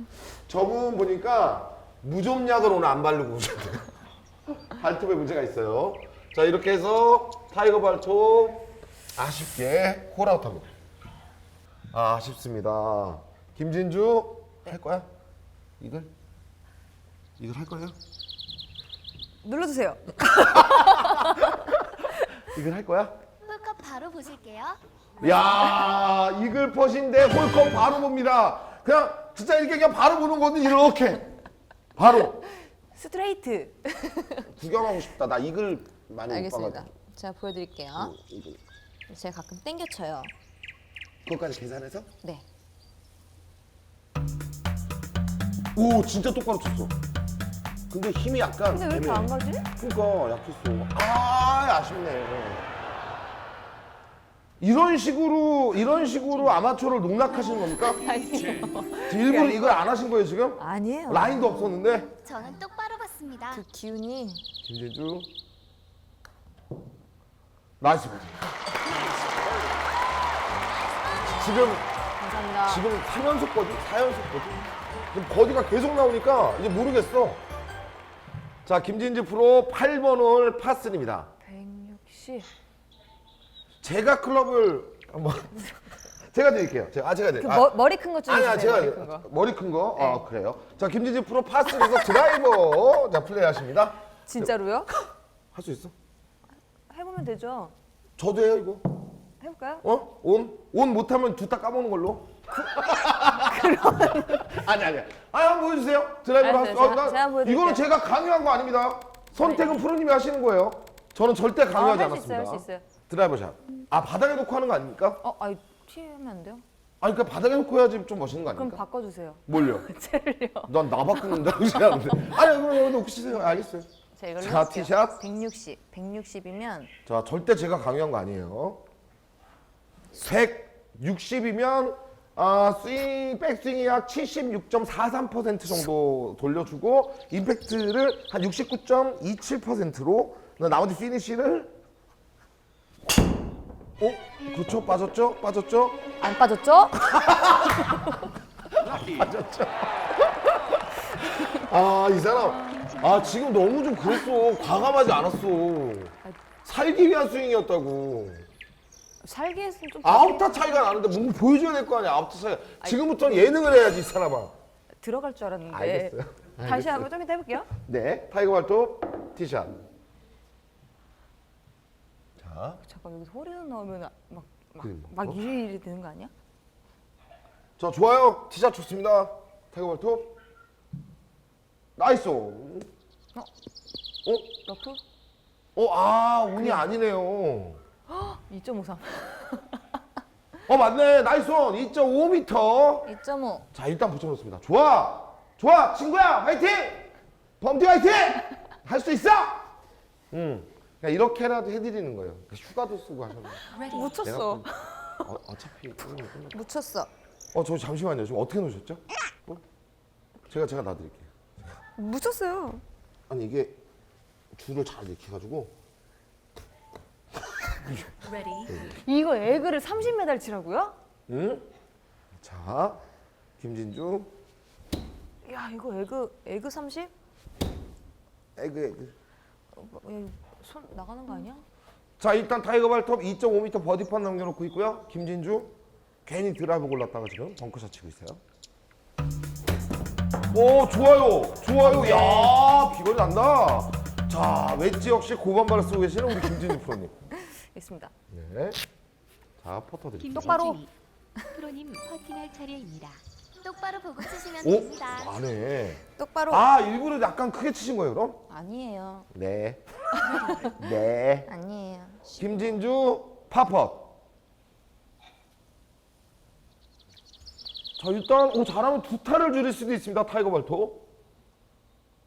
저분 보니까 무좀약을 오늘 안 바르고 오셨대요. 발톱에 문제가 있어요. 자 이렇게 해서 타이거 발톱 아쉽게 홀아웃합니다. 아, 아쉽습니다. 김진주 할 거야? 이걸? 이걸 할 거예요? 눌러주세요. 이걸 할 거야? 홀컵 바로 보실게요. 야 이글 퍼신데 홀컵 바로 봅니다. 그냥 진짜 이렇게 그냥 바로 보는 거는 이렇게 바로 스트레이트. 구경하고 싶다. 나 이글 많이 못 알겠습니다. 봐가지고. 제가 보여드릴게요. 응, 이글. 제가 가끔 땡겨 쳐요. 그것까지 계산해서? 네. 오 진짜 똑바로 쳤어. 근데 힘이 약간 근데 왜 이렇게 애매해. 안 가지? 그러니까 약했어. 아 아쉽네. 이런 식으로 이런 식으로 아마추어를 농락하시는 겁니까? 아니에요. 지금 일부러 이걸 안 하신 거예요 지금? 아니에요. 라인도 없었는데 저는 똑바로 봤습니다. 그 기운이 김진주 나이스 버디. 지금 감사합니다. 지금 3연속 버디, 4연속 버디. 지금 버디가 계속 나오니까 이제 모르겠어. 자, 김진지 프로 8번 홀 파3입니다. 160. 제가 클럽을 한번 제가 드릴게요. 제가 아 제가 그 드릴게요. 머, 머리 큰거좀 아니야, 주세요. 제가 머리 큰 거. 머리 큰 거. 네. 아, 그래요. 자, 김진지 프로 파3에서 드라이버 자, 플레이 하십니다. 진짜로요? 할 수 있어? 해보면 되죠. 저도 해요, 이거. 해볼까요? 어? 온? 온 못하면 두딱 까먹는 걸로. 아니 아니. 아 한번 보여주세요. 드라이브로 알았어요. 할 수- 제가- 나- 제가 보여드릴게요. 이거는 제가 강요한 거 아닙니다. 선택은 프로님이 하시는 거예요. 저는 절대 강요하지 아, 할수 있어요, 않았습니다. 할수 있어요. 드라이버 샷. 아 바닥에 놓고 하는 거 아닙니까? 어, 아니 튀하면 안 돼요? 아니 그러니까 바닥에 놓고 해야지 좀 멋있는 거 그럼 아닙니까? 바꿔주세요. 뭘요? 쟤를요. 난 나 바꾸는다고 생각하는데. 아니 그럼 여기 놓고 치세요. 알겠어요. 자, 이걸로 자, 해볼게요. 티샷. 160. 160이면 자 절대 제가 강요한 거 아니에요. 160이면 아, 스윙 백스윙이 약 76.43% 정도 돌려주고 임팩트를 한 69.27%로 나머지 피니쉬를 어? 그렇죠? 빠졌죠? 빠졌죠? 안 빠졌죠? 아이 사람. 아 지금 너무 좀 그랬어. 과감하지 않았어. 살기 위한 스윙이었다고 살기 했으면 좀 아홉 타 차이가 나는데 뭔가 보여줘야 될 거 아니야 아홉 타 차이 지금부터는 예능을 해야지 이 사람아 들어갈 줄 알았는데. 알겠어요. 다시. 한번 좀 이따 해볼게요. 네 타이거 발톱 티샷 자, 잠깐 여기서 홀에서 나오면 막, 막? 이리 이리 되는 거 아니야? 자 좋아요 티샷 좋습니다 타이거 발톱 나이스 어? 러프? 어? 아 운이 아니네요 2.53. 어 맞네 나이스 원 2.5m 2.5. 자 일단 붙여놓습니다 좋아 좋아 친구야 화이팅 범디 화이팅 할 수 있어 응 그냥 이렇게라도 해드리는 거예요 휴가도 쓰고 하셨네 묻혔어. 어, 어차피 끝나면 끝나. 묻혔어. 어, 저 잠시만요. 지금 어떻게 놓으셨죠? 어? 제가 제가 놔드릴게요. 묻혔어요. 아니 이게 줄을 잘 이렇게 해가지고 Ready. 이거 에그를 30m 치라고요? 응? 자, 김진주 야 이거 에그 에그 30? 에그 에그. 어, 뭐, 야, 손 나가는 거 아니야? 자, 일단 타이거 발톱 2.5m 버디판 남겨놓고 있고요. 김진주 괜히 드라이브 골랐다가 지금 벙커샷 치고 있어요. 오 좋아요 좋아요 야 비거리 난다 자 웨지 역시 고반발을 쓰고 계시는 우리 김진주 프로님 있습니다. 네 자 퍼터 드립니다 똑바로. 프로님 퍼팅할 차례입니다. 똑바로 보고 치시면 오 됩니다. 안 해 똑바로. 아 일부러 약간 크게 치신 거예요 그럼 아니에요. 네 네. 아니에요. 김진주 파펫. 자 일단 오 잘하면 두 타를 줄일 수도 있습니다 타이거 발토.